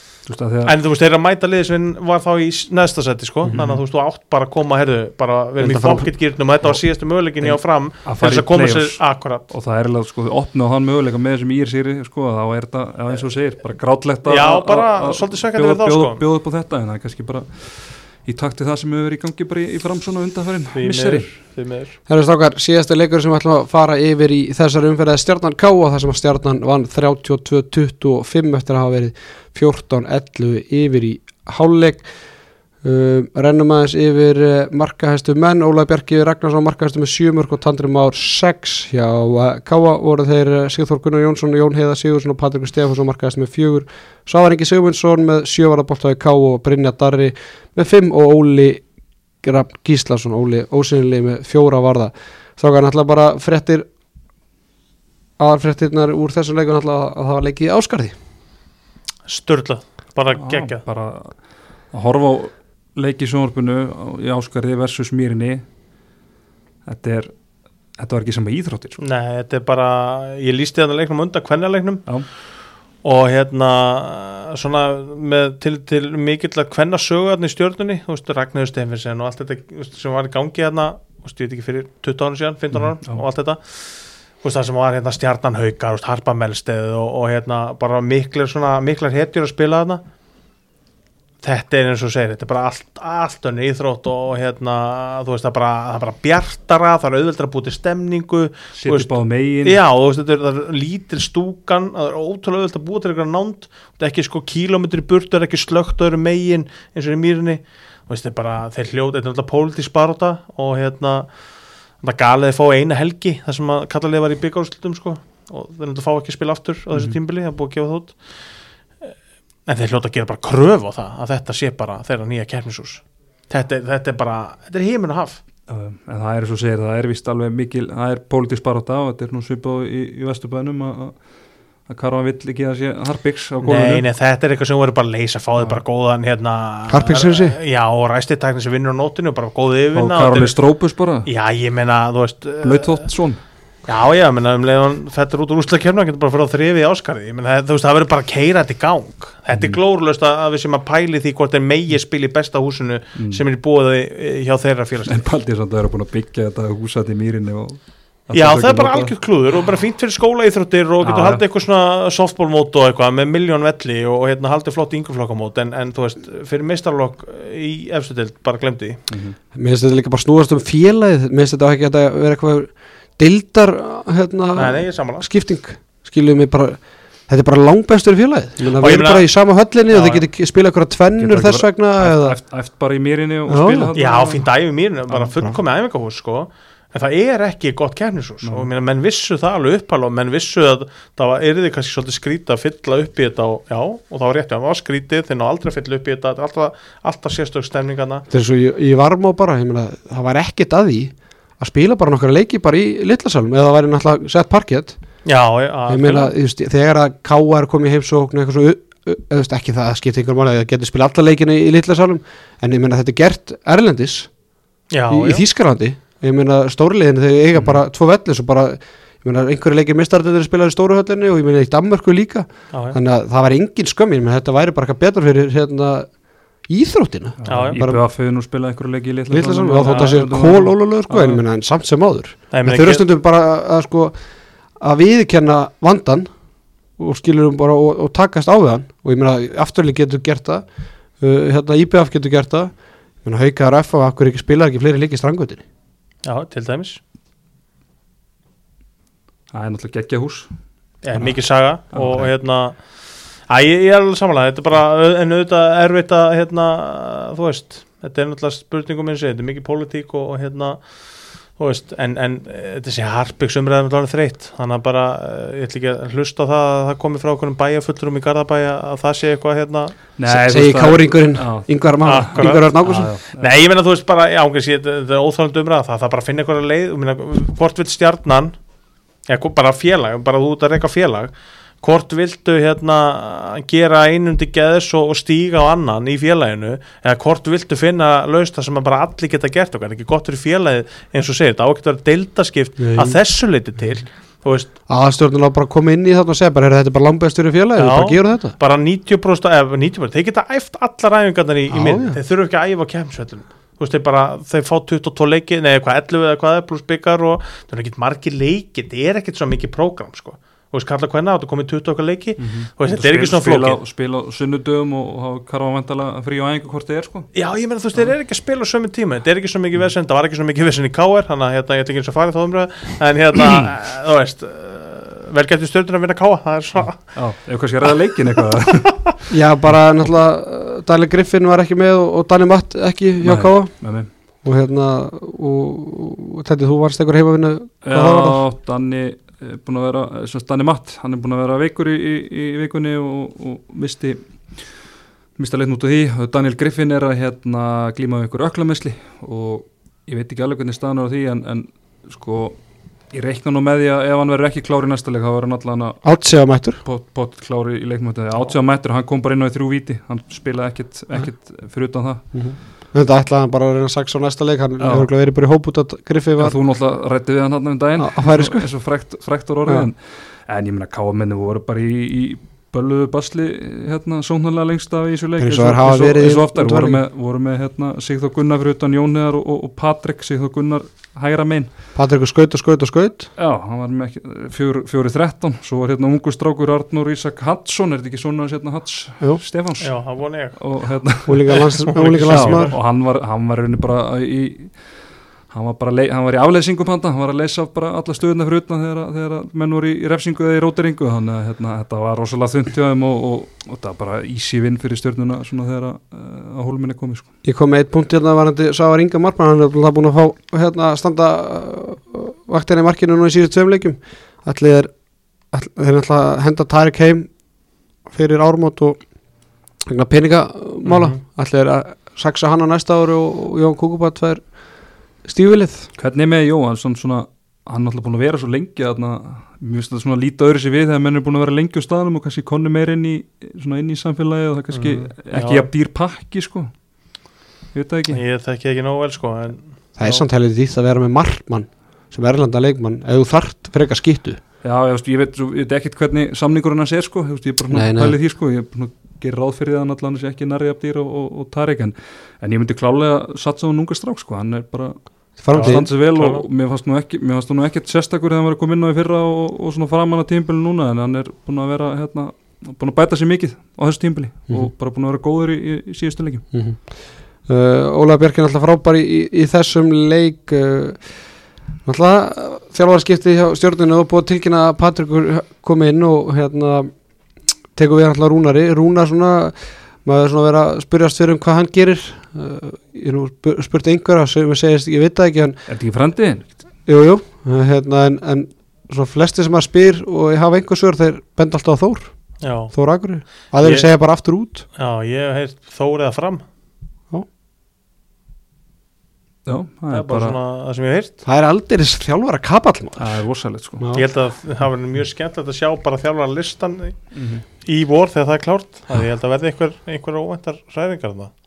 þú að að En þú veist, þeirra mæta liði sem var þá í neðsta seti sko, Mhm. þannig að þú veist, þú átt bara að koma, herðu, bara við erum í fókitgýrnum og þetta var síðastu möguleikinni á fram að fara þess í að koma sér play-offs akkurat. og það er alveg sko, þau opna á þann möguleika með þessum ír sýri sko, þá er þetta, eins og segir, bara grátlegt að sko. bjóða upp á þetta en það er kannski bara í takti það sem hefur verið í gangi bara í, í framsónu undanfærin Því misseri miður. Herru strákar, síðasti leikur sem við ætlum að fara yfir í þessari umferð er Stjarnan K og það sem að Stjarnan vann 32-25 eftir að hafa verið 14-11 yfir í hálfleik um, rennum aðeins yfir uh, markahæstu menn, Ólaði Bjarki Ragnarsson markahæstu með 7 mörg og Tandri Már 6 hjá uh, K voru þeir uh, Sigþór Gunnar Jónsson, Jón Heiða Sigursson og Patrik Stefansson markahæstu með 4 Svavar Ingi Sigmundsson með 7 varðabóltaði K og Brynja Darri með 5 og Óli Gíslason, Óli ósynli með fjóra varða. Strákar náttúrulega bara fréttir aðalfréttirnar úr þessum leikum náttúrulega að það var leikið í áskarði Sturlað, bara Já, geggjað. bara að horfa á leiki í sjónvarpinu í Áskarði versus Mýrinni þetta er þetta var ekki sem að íþróttir sko. Nei, þetta er bara, ég lísti þarna leiknum undan kvennaleiknum Já. og hérna svona með til, til mikill að kvenna söguðarni í stjórnunni, þú veist, Ragnarður Steinfinsen og allt þetta veist, sem var í gangi hérna, þú veist, ég veit ekki fyrir 20 ára síðan, 15 ára Mhm, já. og allt þetta þú veist, það sem var hérna stjarnan haukar, þú veist, harpa melsteð og, og hérna bara miklar svona, miklar hetjur að spila þarna þetta er eins og þú segir, þetta er bara allt, allt önni íþrótt og hérna, þú veist, það er bara, það er bara bjartara, það er auðveldra að búti stemningu Þú veist, báð megin. Já, þú veist, þetta er, það lítil stúkan það er ótrúlega auðvitað að búa til eitthvað nánd þetta er ekki sko kílómetri burt, það er ekki slögt öðru megin eins og í mýrinni. Og veist, þetta er bara, þeir hljóta, þetta er náttúrulega pólitísk baróta og hérna það galiði fá eina helgi þar sem að kallalið var í byggárslutum sko og en þeir hljóta að gera bara kröf á það að þetta sé bara þeirra nýja keppnisús. Þetta, er- þetta er bara, þetta er heimin að haf. En það er og segir, það er vist alveg mikil það er pólitísk barátta og þetta er nú svipað í, í vesturbænum að að Karvan vill ekki að sé Harpiks á Nei, gólfinu. Nei, þetta er eitthvað sem voru bara að leysa fáið Já. bara góðan hérna Harpiksrisi? Já, og ræstitækni sem vinnur á nótinu bara góð og yfirvinna Karoli Strópus bara? Já, ég meina, þú veist Blöytótt svon Já, já, ég meina, um leiðan þetta er út úr úslega getur bara fyrir á þrifi áskarði Ég meina, þú veist, það verður bara að keira þetta í gang. Þetta er Mm. glórulöst að að við sem að pæli því hvort er megi spil í besta húsinu Mm. sem er í búið hjá þeirra en félagslega Baldi samt að vera búin að byggja þetta húsat í mýrinni og Já, það er bara algjörð klúður og bara fínt fyrir skólaíþróttir og getur haldið eitthvað svona softballmót og eitthvað með miljón velli og, og hérna haldið flott yngurflokkamót. En, en þú veist, fyrir mistarlokk í efstu deild, bara glemdi því. Mhm. Mér finnst þetta líka bara snúast um félagið. Mér finnst þetta ekki að vera eitthvað dildar hérna, Nei, ég skipting. Skiljum mig bara Þetta er bara langbæstur í félagið. Ég Og Við ég erum bara í sama höllinni Já, og þið getur spilað eitthvað tvennur þess vegna eða, eftir bara í mýrinni og spila. Já, fínt æfi mér, bara Já, fullkomið æfingahús sko, en það er ekki gott kernishús Nei. og ég meina, menn vissu það alveg uppal og menn vissu að það var, er þið kannski svolítið skrítið að fylla upp í þetta og, já, og það var rétt, já, það var skrítið þeir ná aldrei að fylla upp í þetta, þetta er alltaf, alltaf sérstök stemningana. Þetta er svo í, í varmá bara ég meina, Það var ekkert að því að spila bara nokkra leiki bara í litlasalum eða það væri náttúrulega sett parkett. Já, ég meina, þegar að K.R. kom í heimsókn eitthvað svo, veist, ekki það að skipta ykkur máli að það getur spila alla leikina í, litlasalum en ég meina þetta er gert erlendis já, í, í já, Þýskalandi. Ég meina stórliðin þegar eiga bara tvo vellis og bara, meina einhverju leikir mistarðið spilaði í stóruhöllinni og ég meina í Danmörku líka. Já, já. þannig að það var engin skömm ég meina þetta væri bara eitthvað betur fyrir hérna íþróttina. IBF hefur nú spilað einhverju leiki í Salnum. og þótt að Já, sé þetta var- kól ólulegu sko en, já. ég meina, en samt sem áður. Meina, þurfa ekki- stundum bara að sko að viðkenna vandan og skilur um bara og, og takast á við hann. Og ég meina afturlið getur gert það uh, hérna IBF getur gert það. Ég meina haukar F og akkur ekki spilar ekki fleiri leiki í strangutinni já, til dæmis. Það er náttúrulega geggja hús. Mikið saga og hérna að ég, er alveg samanlega, þetta er bara en auðvitað erfitt að hérna, þú veist, þetta er náttúrulega spurningum eins og þetta er mikið pólitík og, og hérna þú veist, en, en eh, þetta sé Harpiks umræðum alveg þreytt, þannig að bara eh, ég ætla ekki að hlusta á það að það komi frá okkur bæjarfullrum í Garðabæja að það sé eitthvað hérna, segi káringurinn Já. Yngvar Akkurat. Yngvar Já, já. nei ég meina þú veist bara já, þetta er óþálandi umræða það, það bara finna eitthvað leið, hvort vill stjarnan ja, bara félag, bara þú út að reyka félag hvort viltu hérna gera einundi geðs og, og stíga á annan í félaginu eða hvort viltu finna laust það sem bara allir geta gert okkar, ekki gott fyrir félagið eins og segir, þetta á ekki að deildaskipt Nei. að þessu leiti til á bara koma inn í þarna og segja bara, "Heyrðu, þetta er bara langbæstur í félagi, Já. bara gera þetta. Bara 90% ef 90%, þeir geta æft allar æfingarnar í, í minn, þeir þurfa ekki að æfa kemsvellum þú veist, þeir bara, þeir fá 22 leiki nei, hvað 11 eða hvað er pluss byggar og það er ekkit margir leiki, þetta er ekkit svo mikið prógram, sko, þú veist, kalla hvernig áttu komið 20 okkar leiki, þú veist, þetta er ekki svona spila, flókið. spila á sunnudöfum og, og hafa karfa vantala frí á æfingu hvort þið er sko. Já, ég meina þú veist, þeir eru ekki að spila á sömu tíma. Þetta er ekki svo mikið vesen, það var ekki svo mikið vesen í KR þannig að hérna, ég ætla ekki eins að fara í þá umröðu en hérna, eh, þú veist uh, vel getur stjórnir að vinna KR það er svo, Já, ef kannski að ræða leikin eitthvað Já, bara náttúrulega uh, Daniel Griffin var ekki með og, og Danny Matt ekki hjá. Káa Nei, nei. og hérna og, og þetta búin að vera, sem sagt, Danni Matt hann er búin að vera veikur í, í, í vikunni og, og misti mista leitt út af því. Og Daniel Griffin er að hérna glíma við ykkur öklamisli og ég veit ekki alveg hvernig staðan er á því en, en sko ég reikna nú með því að ef hann verður ekki klári næsta leik þá verður hann allan að Átsega mættur pot, pot klári í leikmötu átsjáða mættur, hann kom bara inn á í þrjú víti. Hann spilaði ekkit, ekkit fyrir utan það Þetta ætlaði hann bara að reyna saxa á næsta leik. Hann hefur örugglega verið bara í hóp út að Griffi var þú náttúrulega rætti við hann hann um daginn. Og frækt, frækt úr orðið en, en ég meina káamenni voru bara í, í bölluðu basli hérna sóknarlega lengst af í þessu leik Eins og og oftar, voru með, voru með hérna, Sigþór Gunnar fyrir utan Jóniðar og, og, og Patrik Sigþór Gunnar hægra megin. Patrikur skaut og skaut og skaut. Já, hann var með ekki, fjóri, fjóri þrettán. Svo var hérna ungu strákur Arnur Ísak Hadsson er þetta ekki svona hérna Hads Jú. Stefáns? Já, það vona ég. Og hérna og líka lands- og líka Já, landsmaður og hann var, hann var bara í hann var hann var í afleysingum handa, hann var að leysa bara alla stöðuna fyrir utan þegar, þegar menn voru í refsingu eða í róteringu, þannig að hérna, þetta var rosalega þund hjá þeim og, og, og þetta var bara easy vinn fyrir stjórnuna svona þegar uh, að hólminni komið sko. Ég kom með eitt punkt hérna varandi Sávar Inga Markmann hann náttúrulega búin að fá hérna standa uh, vaktina í markinu nú í síðust tveim leikjum Allir er all, er að henda Tarik heim fyrir ármót og peningamála Mhm. Allir er að saksa hann á næsta ári og, Jón Kúkubat tvær stífilið Hvernig er með Jóhann, svona, svona hann er alltaf búin að vera svo lengi að mjög finnst þetta svona lítið öðru sér við þegar menn er búin að vera lengi á staðnum og kannski konni meir inn í, svona inn í samfélagi og það er kannski Mhm. ekki jafn dýr pakki sko. Ég veit það ekki. Ég þekki ekki nógu vel sko en, Það er samt helið dýtt að vera með markmann sem erlanda leikmann ef þú þart frekar skýttu Já, ég, ég veit, svo- ég veit ekkert hvernig samningurinn hans er sko, ég, er bara pælið því sko, ég er bara gerir ráð fyrir það sé ekki nærri abdýr og, og, og Framtíð mér fannst nú ekki, mér fannst nú ekkert sérstakur þegar hann var að koma inn á í fyrra og, og svona framan að tímbili núna en hann er búin að vera hérna, búin að bæta sér mikið á þessu tímbili Mhm. og bara búin að vera góður í, í, í síðustu leikjum mm -hmm. uh, Ólaður Björk er alltaf frábær í, í, þessum leik uh, alltaf þjálfarskipti hjá stjórnunu og búið að tilkynna að Patrikur komi inn og hérna tekur við alltaf Rúnari Rúnar svona, maður svona vera að spyrjast fyrir um hvað hann gerir. Uh, ég er nú spur- spurt einhverja sem segist, ég veit það ekki, Er þetta ekki frendiðin? jú, jú, uh, hérna, en, en svona flesti sem maður spyr og ég hafa einhver svör þeir benda alltaf á Þór, já, Þór Akurri aðeir Ég- segja bara aftur út. Já, ég hef heyrt þóriða fram Já, það það er bara svona það sem ég hef heyrt það er aldrei þess þjálfara kapall það er rosalegt sko Já. ég held að það verður mjög skemmtilegt að sjá bara þjálfara listan í, Mhm. í vor þegar það er klárt það ég held að verði einhver, einhver óvæntar hræðingar þarna.